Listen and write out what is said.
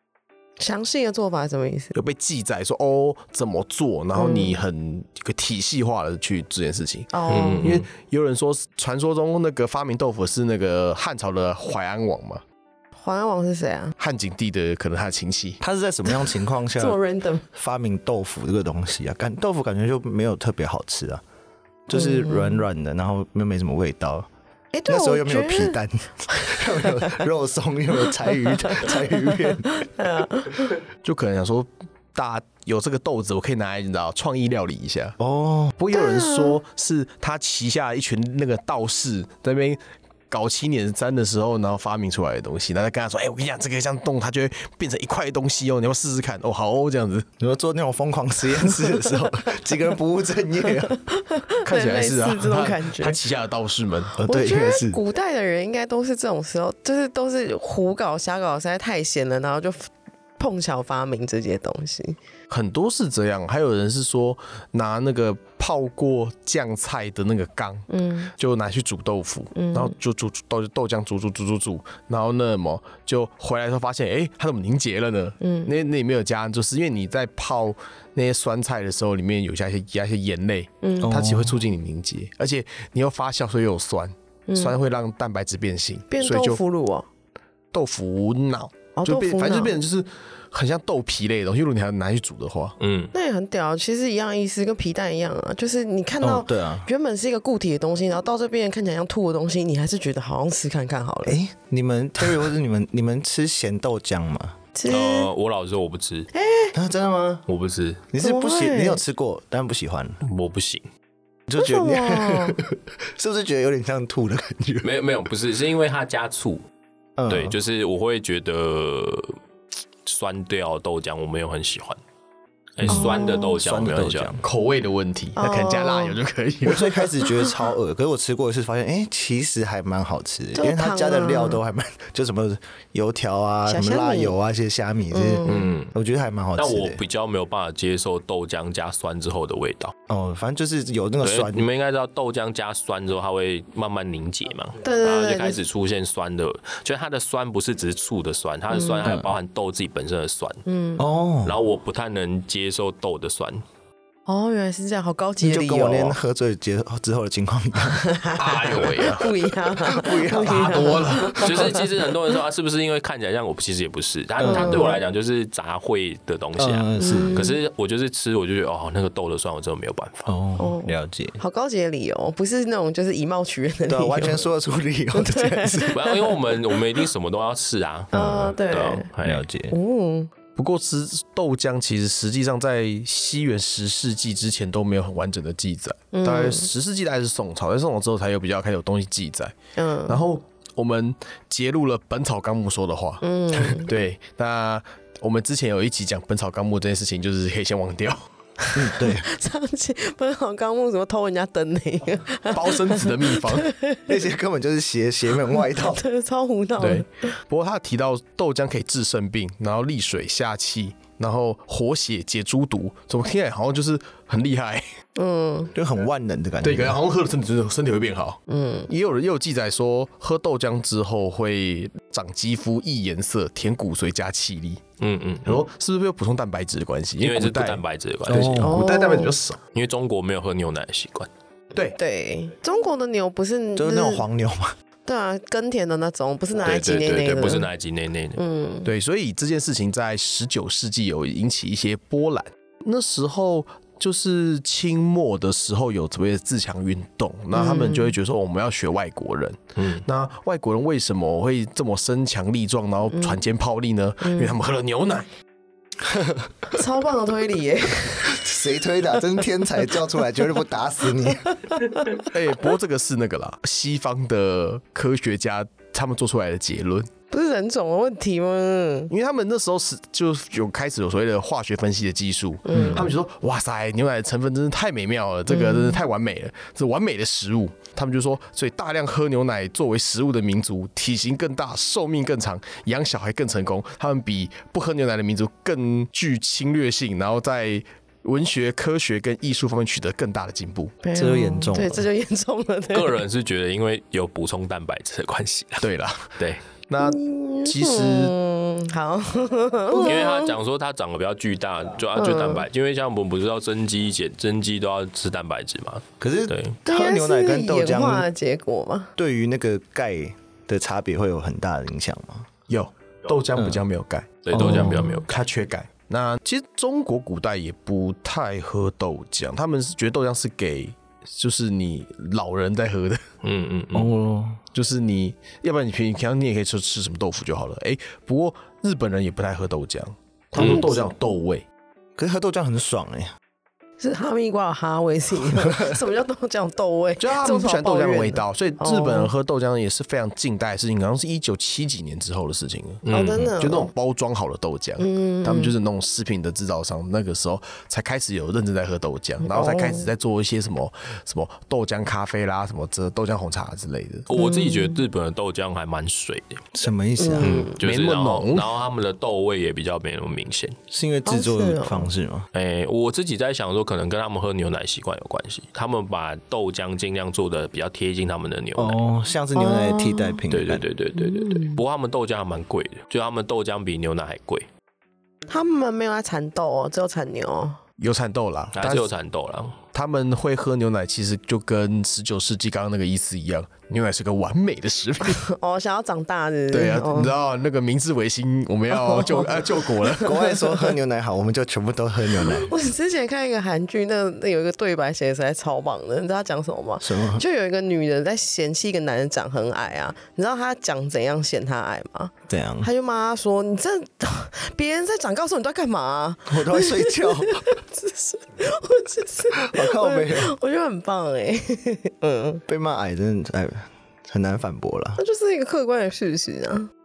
详细的做法是什么意思？有被记载说哦怎么做，然后你很一个体系化的去这件事情。哦，嗯因为有人说，传说中那个发明豆腐是那个汉朝的淮安王嘛，淮安王是谁啊？汉景帝的可能他的亲戚。他是在什么样情 况下这么 random，发明豆腐这个东西啊？感豆腐感觉就没有特别好吃啊，就是软软的，然后又没什么味道。哎，嗯对，那时候我又没有觉皮得蛋， 又没有肉松，又没有柴鱼 柴鱼片。就可能想说大有这个豆子，我可以拿来你知道创意料理一下。哦，不过也有人说是他旗下一群那个道士在那边。搞七年三的时候，然后发明出来的东西，然后再跟他说：“哎、我跟你讲，这个这样动，它就会变成一块东西哦，你要不要试试看？哦，好哦，这样子你说做那种疯狂实验室的 时候，几个人不务正业啊？看起来是啊类，似这种感 他觉哦他旗下的道士们，呃我对，应觉该是得。古代的人应该都是这种时候，就是都是胡搞瞎搞，实在太闲了，然后就碰巧发明这些东西。很多是这样，还有人是说拿那个泡过酱菜的那个缸，嗯，就拿去煮豆腐，嗯然后就煮煮豆豆浆煮煮煮煮煮，然后那么就回来的时候发现，哎、它怎么凝结了呢？嗯，那那里面有加，就是因为你在泡那些酸菜的时候，里面有加一些加一些盐类，嗯，它其实会促进你凝结，而且你又发酵，所以又有酸，酸会让蛋白质变性，嗯变所以豆就腐乳哦，豆腐脑。哦，就豆变，腐反正就脑变成就是很像豆皮类的东西。如果你还拿去煮的话，嗯，那也很屌，啊其实一样意思，跟皮蛋一样啊，就是你看到哦，对啊。原本是一个固体的东西，然后到这边看起来像吐的东西，你还是觉得好像吃看看好了。哎，你们 Terry 或者你们，你们吃咸豆浆 吗？吃哦呃，我老实说我不吃，啊，真的吗？我不吃，你是怎么不喜，会你有吃过，但不喜欢，我不行。你就觉得为什你 么是不是觉得有点像吐的感觉？没有没有，不是，是因为它加醋，嗯对，就是我会觉得嗯酸掉豆浆我没有很喜欢，哎、哦酸的豆浆我酸没的有豆很喜浆哦欢。。口味的问题，那可能加辣油就可以 我了。最开始觉得超恶，可是我吃过一次，发现哎、诶其实还蛮好吃的，就因为它加的料糖啊都还蛮， 就什么油条啊、小什么虾辣米油啊、这些虾米这些，嗯，我觉得还蛮好但吃我的。比较没有办法接受豆浆加酸之后的味道。哦，反正就是有那个对，酸你，们应该知道豆浆加酸之后，它会慢慢凝结嘛，对对对然后对就开始出现酸的，就是它的酸不是只是醋的酸，它的酸嗯还有包含豆自己本身的酸。哦，然后我不太能接受豆的酸，哦，原来是这样，好高级的就理跟由我 那天哦、喝醉结之后的情况一样，哎呦喂啊，不一样，不一 样，大多了。 就是其实很多人说啊，是不是因为看起来像我？其实也不是，它嗯它对我来讲就是杂烩的东西啊。嗯，是可是我就是吃，我就觉得哦，那个豆的酸我真的没有办 法。哦，了解，好高级的理由，不是那种就是以貌取人的理对啊，由。完全说得出理由 的这件事，不然因为我们我们一定什么都要试啊。啊、嗯对，对啊，哎了解，嗯，不过吃豆浆其实实际上在西元十世纪之前都没有很完整的记载，大概十世纪大概是宋朝，在宋朝之后才有比较开始有东西记载。嗯，然后我们揭露了《本草纲目》说的话，嗯， 对，那。我们之前有一集讲《本草纲目》这件事情，就是可以先忘掉嗯，对，上期不是好刚问什么偷人家灯那 个，，包身子的秘方。那些根本就是邪邪门外道 对，超胡闹对的。，不过他提到豆浆可以治肾病，然后利水下气，然后活血解诸毒，怎么听起来好像就是很厉害？就很万能的感觉， 对，感觉哦好像喝了身体真的身体会变好。嗯，也有人也有记载说，喝豆浆之后会长肌肤、异颜色、填骨髓加气力。嗯嗯，然后是不是有补充蛋白质的关系？哦因为古是不代哦蛋白质的关系，古代蛋白质比较少，因为中国没有喝牛奶的习惯。对，对，中国的牛不是就是那种，黄牛嘛，对啊，耕田的那种，不是拿来对挤对内内对的，对，不是拿来挤内内的。嗯，对，所以这件事情在十九世纪有引起一些波澜。那时候就是清末的时候有所谓的自强运动，那他们就会觉得说、哦我们要学外国人。嗯，那外国人为什么会这么身强力壮，然后船坚炮利呢？因为他们喝了牛奶。超棒的推理耶，谁推的啊？真是天才叫出来，绝对不打死你。 哎、不过这个是那个啦，西方的科学家他们做出来的结论，不是人种的问题吗？因为他们那时候是就有开始有所谓的化学分析的技术，他们就说哇塞，牛奶的成分真是太美妙了，这个真是太完美了，是完美的食物。他们就说，所以大量喝牛奶作为食物的民族，体型更大，寿命更长，养小孩更成功。他们比不喝牛奶的民族更具侵略性，然后在文学、科学跟艺术方面取得更大的进步。这就严重了对，这就严重了。对 个人是觉得因为有补充蛋白质的关系啦，对啦，对，那其实嗯，嗯好，因为他讲说他长得比较巨大，就啊就蛋白，因为像我们不是要增肌减增肌都要吃蛋白质嘛，可是对喝牛奶跟豆 啊这应该是演化的浆结果嘛？对于那个钙的差别会有很大的影响吗？有豆浆比较没有钙。对豆浆比较没有它缺钙。那其实中国古代也不太喝豆浆，他们是觉得豆浆是给就是你老人在喝的， 嗯嗯嗯，哦，就是你要不然你平平常你也可以吃吃什么豆腐就好了。哎、不过日本人也不太喝豆浆，他们说豆浆有豆味，可是喝豆浆很爽哎、是哈密瓜有哈味是一样的 什么叫豆浆豆 味？就他这们么不喜欢豆少浆抱怨的的味。道，所以日本人喝豆浆也是非常近代的事情，好像是一九七几年之后的事情嗯了。哦，真的哦，嗯就那种包装好的豆浆，嗯他们就是那种食品的制造商，那个时候才开始有认真在喝豆浆，然后才开始在做一些什么什么豆浆咖啡啦，什么这豆浆红茶之类的。我自己觉得日本的豆浆还蛮水的，什么意思啊？嗯，就是没那然么后浓然后他们的豆味也比较没那么明显。是因为制作的方式吗？哎、我自己在想说，可能跟他们喝牛奶习惯有关系，他们把豆浆尽量做的比较贴近他们的牛奶。哦，像是牛奶的替代品。哦对对，对对对对嗯对，不过他们豆浆还蛮贵的，就他们豆浆比牛奶还贵，他们没有在产豆哦，只有产牛哦。 有产豆啦，还啊是有但产豆啦。他们会喝牛奶，其实就跟十九世纪刚刚那个意思一样，牛奶是个完美的食品。哦，想要长大是不是？对啊，哦你知道那个明治维新，我们要救呃救国了。国外说喝牛奶好，我们就全部都喝牛奶。 我之前看一个韩剧，那那有一个对白写的实在超棒的，你知道他讲什么吗？什嗯么？就有一个女人在嫌弃一个男人长很矮啊，你知道她讲怎样嫌他矮吗？嗯怎 样？她就骂他说：“你这 别人在长高的时候你都在干嘛啊、 我都会睡觉，我只是好靠背哦我觉得很棒哎、嗯，被骂矮真的哎很难反驳了。 那就是一个客观的事实啊。